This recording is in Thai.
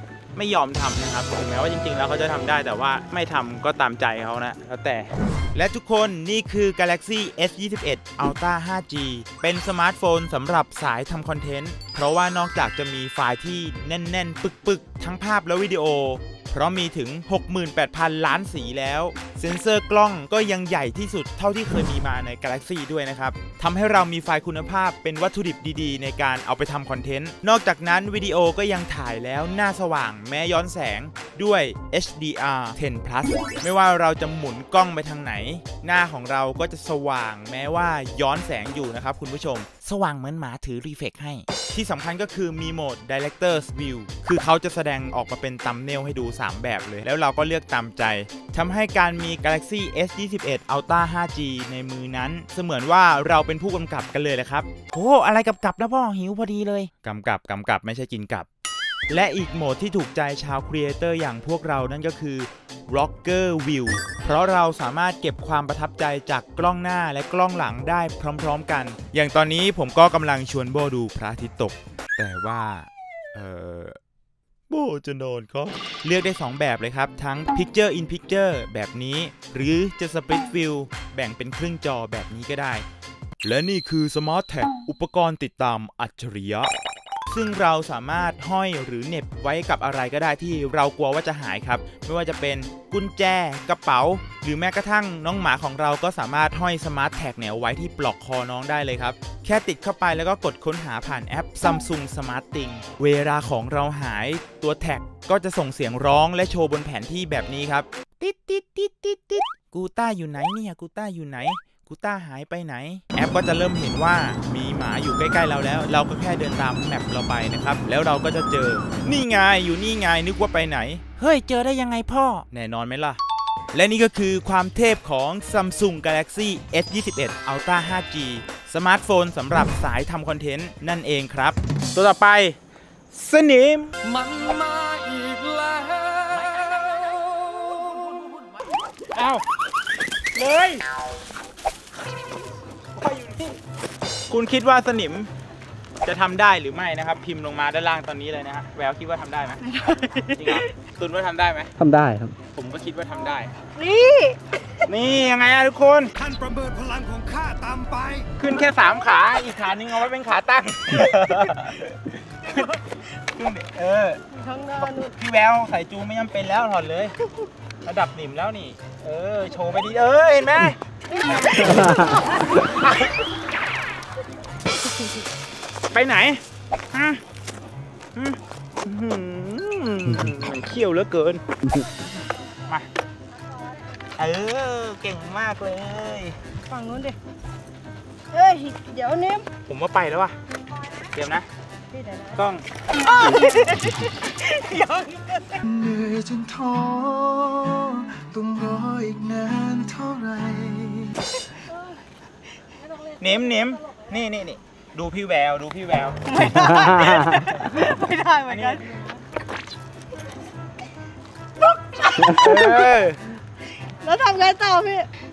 ไม่ยอมทำนะครับ ถึงแม้ว่าจริงๆ แล้วเขาจะทำได้แต่ว่าไม่ทำก็ตามใจเขานะ แล้วแต่ และทุกคนนี่คือ Galaxy S21 Ultra 5G เป็นสมาร์ทโฟนสำหรับสายทำคอนเทนต์ เพราะว่านอกจากจะมีไฟล์ที่แน่น ๆ ปึก ๆ ทั้งภาพและวิดีโอ เพราะมีถึง 68,000 ล้านสีแล้ว เซนเซอร์กล้องก็ยังใหญ่ที่สุดเท่าที่เคยมีมาใน Galaxy ด้วยนะครับทำให้เรามีไฟล์คุณภาพเป็นวัตถุดิบดีๆ ในการเอาไปทำคอนเทนต์ นอกจากนั้นวิดีโอก็ยังถ่ายแล้วหน้าสว่างแม้ย้อนแสงด้วย HDR 10 plus ไม่ว่าเราจะหมุนกล้องไปทางไหน หน้าของเราก็จะสว่างแม้ว่าย้อนแสงอยู่นะครับคุณผู้ชม สว่างเหมือนหมาถือรีเฟกให้ ที่สำคัญก็คือมีโหมด Director's View คือเขาจะแสดงออกมาเป็นตัมเนลให้ดู 3 แบบเลย แล้วเราก็เลือกตามใจทำให้การมี Galaxy S21 Ultra 5G ในมือนั้น เสมือนว่าเราเป็นผู้กำกับกันเลยแหละครับโอ้อะไรกับกับนะพ่อหิวพอดีเลยกำกับกำกับไม่ใช่กินกับ และอีกโหมดที่ถูกใจชาวครีเอเตอร์อย่างพวกเรานั่นก็คือ Rocker View เพราะเราสามารถเก็บความประทับใจจากกล้องหน้าและกล้องหลังได้พร้อมๆกัน อย่างตอนนี้ผมก็กำลังชวนโบดูพระอาทิตย์ตก แต่ว่า เออโบจะนอนครับ เลือกได้ 2 แบบเลยครับ ทั้ง Picture in Picture แบบนี้ หรือจะ Split View แบ่งเป็นครึ่งจอแบบนี้ก็ได้ และนี่คือ Smart Tag อุปกรณ์ติดตามอัจฉริยะ ซึ่งเราสามารถห้อยหรือเหน็บไว้กับอะไรก็ได้ที่เรากลัวว่าจะหายครับ ไม่ว่าจะเป็นกุญแจกระเป๋า หรือแม้กระทั่งน้องหมาของเราก็สามารถห้อยสมาร์ทแท็กเนี่ยเอาไว้ที่ปลอกคอน้องได้เลยครับ แค่ติดเข้าไปแล้วก็กดค้นหาผ่านแอป Samsung Smart Thing เวลาของเราหายตัวแท็กก็จะส่งเสียงร้องและโชว์บนแผนที่แบบนี้ครับ ติดติดติดติดติดกูต้าอยู่ไหนเนี่ยกูต้าอยู่ไหน กูต้าหายไปไหน แอปก็จะเริ่มเห็นว่ามีหมาอยู่ใกล้ๆเราแล้ว เราก็แค่เดินตามแมปเราไปนะครับ แล้วเราก็จะเจอ นี่ไงอยู่นี่ไงนึกว่าไปไหน เฮ้ยเจอได้ยังไงพ่อ แน่นอนไหมล่ะ และนี่ก็คือความเทพของ Samsung Galaxy S21 Ultra 5G สมาร์ทโฟนสำหรับสายทำคอนเทนต์นั่นเองครับ ตัวต่อไปสนิมมันมาอีกแล้วอ้าวเลย คุณคิดว่าสนิมจะทำได้หรือไม่นะครับ พิมพ์ลงมาด้านล่างตอนนี้เลยนะฮะแววคิดว่าทำได้ไหมจริงเหรอตุนว่าทำได้ไหมทำได้ครับ ผมก็คิดว่าทำได้ นี่ นี่ยังไงอะทุกคน ท่านประเมินพลังของข้าตามไป ขึ้นแค่สามขาอีกขาหนึงเอาไว้เป็นขาตั้งขึ้นดิเออ ข้างหน้านู่นพี่แววใส่จูไม่จำเป็นแล้วถอดเลย ระดับหนิมแล้วนี่ เออ โชว์ไปดิเออเห็นไหม ไปไหนฮะฮะอื้อหือมันเขี้ยวเหลือเกิน มา เออ เก่งมากเลย ฝั่งนู้นดิ เอ้ย เดี๋ยวเนมผมว่าไปแล้วว่ะเตรียมนะพี่เดี๋ยวนะกล้องเดี๋ยวเหนื่อยจนท้อต้องรออีกนานเท่าไหร่เนมเนมนี่นี่นี่ ดูพี่แวว ดูพี่แวว ไม่ได้เหมือนกันเออแล้วทำไงต่อพี่